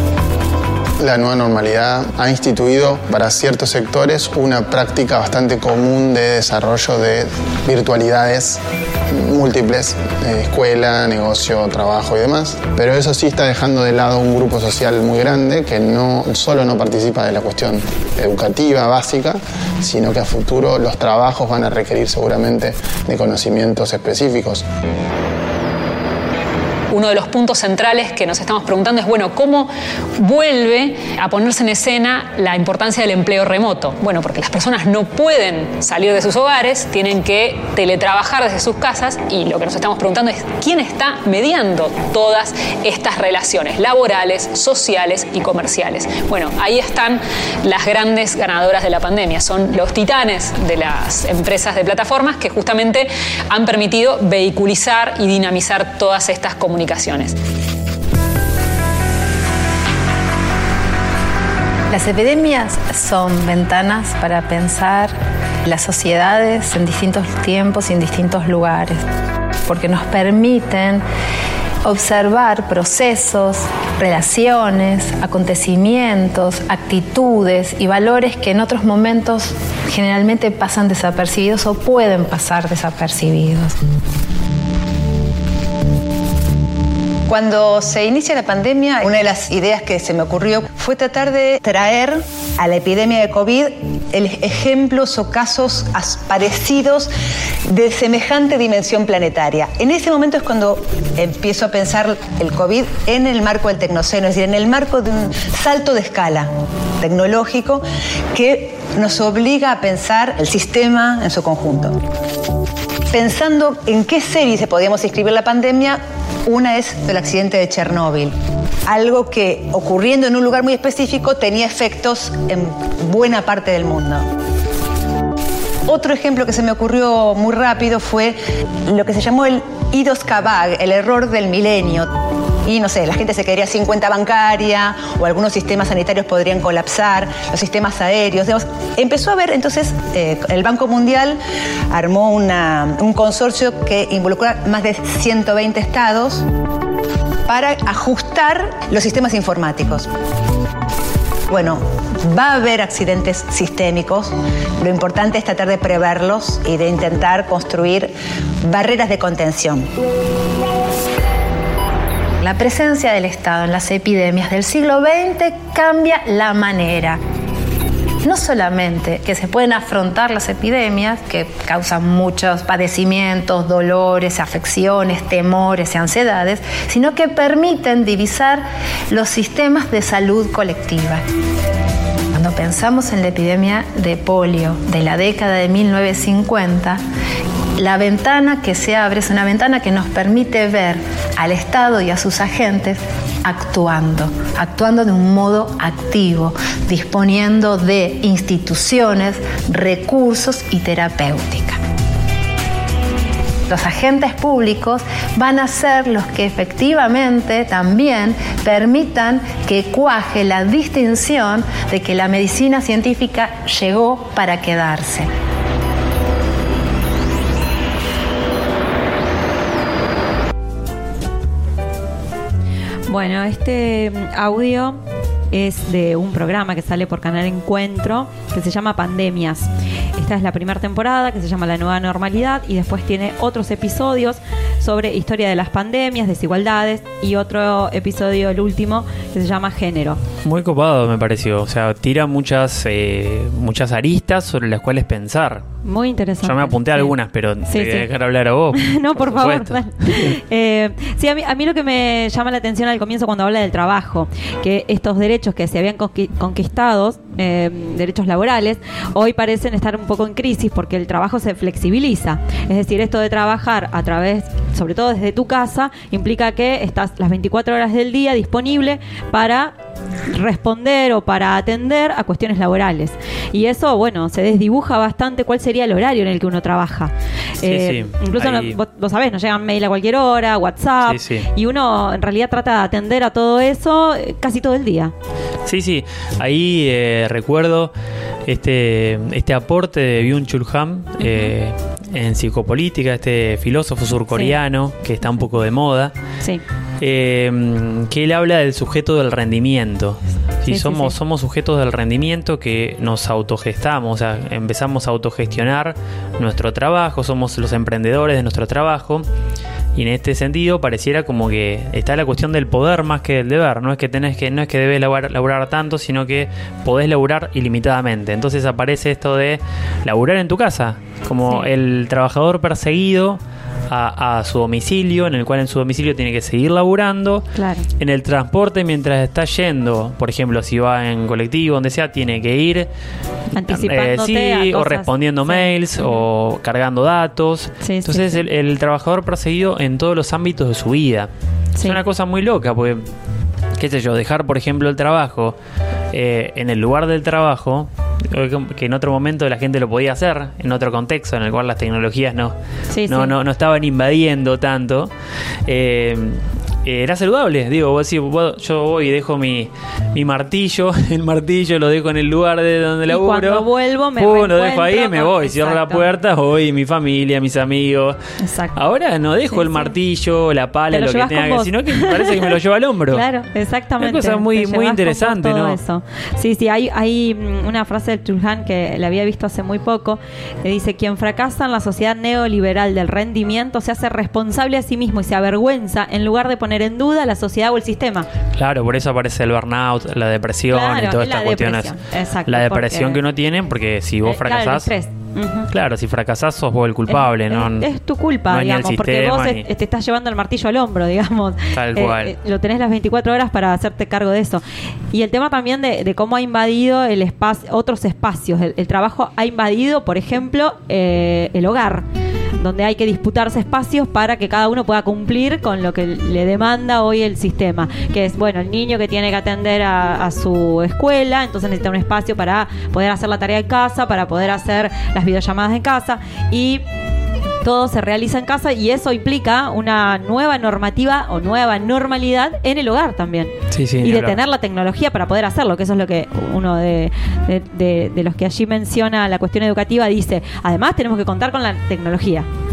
La nueva normalidad ha instituido para ciertos sectores una práctica bastante común de desarrollo de virtualidades múltiples, eh, escuela, negocio, trabajo y demás. Pero eso sí está dejando de lado un grupo social muy grande que no solo no participa de la cuestión educativa básica, sino que a futuro los trabajos van a requerir seguramente de conocimientos específicos. Uno de los puntos centrales que nos estamos preguntando es, bueno, ¿cómo vuelve a ponerse en escena la importancia del empleo remoto? Bueno, porque las personas no pueden salir de sus hogares, tienen que teletrabajar desde sus casas y lo que nos estamos preguntando es, ¿quién está mediando todas estas relaciones laborales, sociales y comerciales? Bueno, ahí están las grandes ganadoras de la pandemia, son los titanes de las empresas de plataformas que justamente han permitido vehiculizar y dinamizar todas estas comunicaciones. Las epidemias son ventanas para pensar las sociedades en distintos tiempos y en distintos lugares, porque nos permiten observar procesos, relaciones, acontecimientos, actitudes y valores que en otros momentos generalmente pasan desapercibidos o pueden pasar desapercibidos. Cuando se inicia la pandemia, una de las ideas que se me ocurrió fue tratar de traer a la epidemia de COVID ejemplos o casos parecidos de semejante dimensión planetaria. En ese momento es cuando empiezo a pensar el COVID en el marco del tecnoceno, es decir, en el marco de un salto de escala tecnológico que nos obliga a pensar el sistema en su conjunto. Pensando en qué serie se podíamos inscribir la pandemia, una es el accidente de Chernóbil. Algo que ocurriendo en un lugar muy específico tenía efectos en buena parte del mundo. Otro ejemplo que se me ocurrió muy rápido fue lo que se llamó el Idos Kabag, el error del milenio y no sé, la gente se quedaría sin cuenta bancaria o algunos sistemas sanitarios podrían colapsar, los sistemas aéreos. Empezó a ver, entonces, eh, el Banco Mundial armó un consorcio que involucró más de 120 estados para ajustar los sistemas informáticos. Bueno, va a haber accidentes sistémicos. Lo importante es tratar de preverlos y de intentar construir barreras de contención. La presencia del Estado en las epidemias del siglo XX cambia la manera no solamente que se pueden afrontar las epidemias que causan muchos padecimientos, dolores, afecciones, temores y ansiedades, sino que permiten divisar los sistemas de salud colectiva. Cuando pensamos en la epidemia de polio de la década de 1950, la ventana que se abre es una ventana que nos permite ver al Estado y a sus agentes actuando, actuando de un modo activo, disponiendo de instituciones, recursos y terapéutica. Los agentes públicos van a ser los que efectivamente también permitan que cuaje la distinción de que la medicina científica llegó para quedarse. Bueno, este audio es de un programa que sale por Canal Encuentro que se llama Pandemias. Esta es la primera temporada que se llama La Nueva Normalidad y después tiene otros episodios sobre historia de las pandemias, desigualdades y otro episodio, el último, que se llama Género. Muy copado me pareció, o sea, tira muchas, eh, muchas aristas sobre las cuales pensar. Muy interesante. Yo me apunté algunas, pero te voy a dejar hablar a vos. no, por, favor. eh, sí, a mí, a mí lo que me llama la atención al comienzo cuando habla del trabajo, que estos derechos que se habían conquistado, eh, derechos laborales, hoy parecen estar un poco en crisis porque el trabajo se flexibiliza. Es decir, esto de trabajar a través, sobre todo desde tu casa, implica que estás las 24 horas del día disponible para responder o para atender a cuestiones laborales. Y eso, bueno, se desdibuja bastante cuál sería el horario en el que uno trabaja. Eh, incluso, vos, sabés, nos llegan mail a cualquier hora, WhatsApp, y uno en realidad trata de atender a todo eso eh, casi todo el día. Sí, sí, ahí eh, recuerdo este, este aporte de Byung-Chul Han en psicopolítica, este filósofo surcoreano que está un poco de moda. Sí. que él habla del sujeto del rendimiento. Sí, somos, somos sujetos del rendimiento que nos autogestamos, o sea, empezamos a autogestionar nuestro trabajo, somos los emprendedores de nuestro trabajo Y en este sentido pareciera como que está la cuestión del poder más que del deber. No es que tenés que, no es que debes laburar, laburar tanto, sino que podés laburar ilimitadamente. Entonces aparece esto de laburar en tu casa, como Sí. el trabajador perseguido a, a su domicilio, en el cual en su domicilio tiene que seguir laburando. Claro. En el transporte, mientras está yendo, por ejemplo, si va en colectivo, donde sea, tiene que ir eh, sí, o respondiendo Sí. mails o cargando datos. Sí, Entonces, el trabajador perseguido en todos los ámbitos de su vida. Sí. Es una cosa muy loca, porque, qué sé yo, dejar, por ejemplo, el trabajo eh, en el lugar del trabajo, que en otro momento la gente lo podía hacer, en otro contexto en el cual las tecnologías no, Sí, no, sí. no, no estaban invadiendo tanto. eh, era saludable, digo, vos decís, vos- yo voy y dejo mi, mi martillo, el martillo lo dejo en el lugar de donde Y laburo. cuando vuelvo me Pum, lo dejo ahí y me voy, con- cierro la Exacto. puerta, voy, mi familia, mis amigos. Exacto. Ahora no dejo Sí, el sí. martillo, la pala, lo lo, que tenga que, sino que me parece que me lo lleva al hombro. Claro, exactamente. Una cosa muy- muy interesante, ¿no? eso. Sí, sí, hay, hay mm, una frase de Chulhan que la había visto hace muy poco, que dice, quien fracasa en la sociedad neoliberal del rendimiento se hace responsable a sí mismo y se avergüenza en lugar de poner en duda la sociedad o el sistema. Claro, por eso aparece el burnout, la depresión Claro, y todas estas cuestiones. exacto, la depresión que uno tiene, porque si vos Eh, claro, fracasás. Claro, si fracasás sos vos el culpable, es, ¿no? es- es tu culpa, no digamos, porque vos ni- es- te estás llevando el martillo al hombro, digamos. Tal Eh, cual. eh, lo tenés las 24 horas para hacerte cargo de eso. Y el tema también de, de cómo ha invadido el espacio, otros espacios. El, el trabajo ha invadido, por ejemplo, eh, el hogar donde hay que disputarse espacios para que cada uno pueda cumplir con lo que le demanda hoy el sistema, que es, bueno, el niño que tiene que atender a, su escuela, entonces necesita un espacio para poder hacer la tarea en casa, para poder hacer las videollamadas en casa y todo se realiza en casa y eso implica una nueva normativa o nueva normalidad en el hogar también. Sí, sí, y de tener la tecnología para poder hacerlo, que eso es lo que uno de, de- de- de los que allí menciona la cuestión educativa dice. Además tenemos que contar con la tecnología.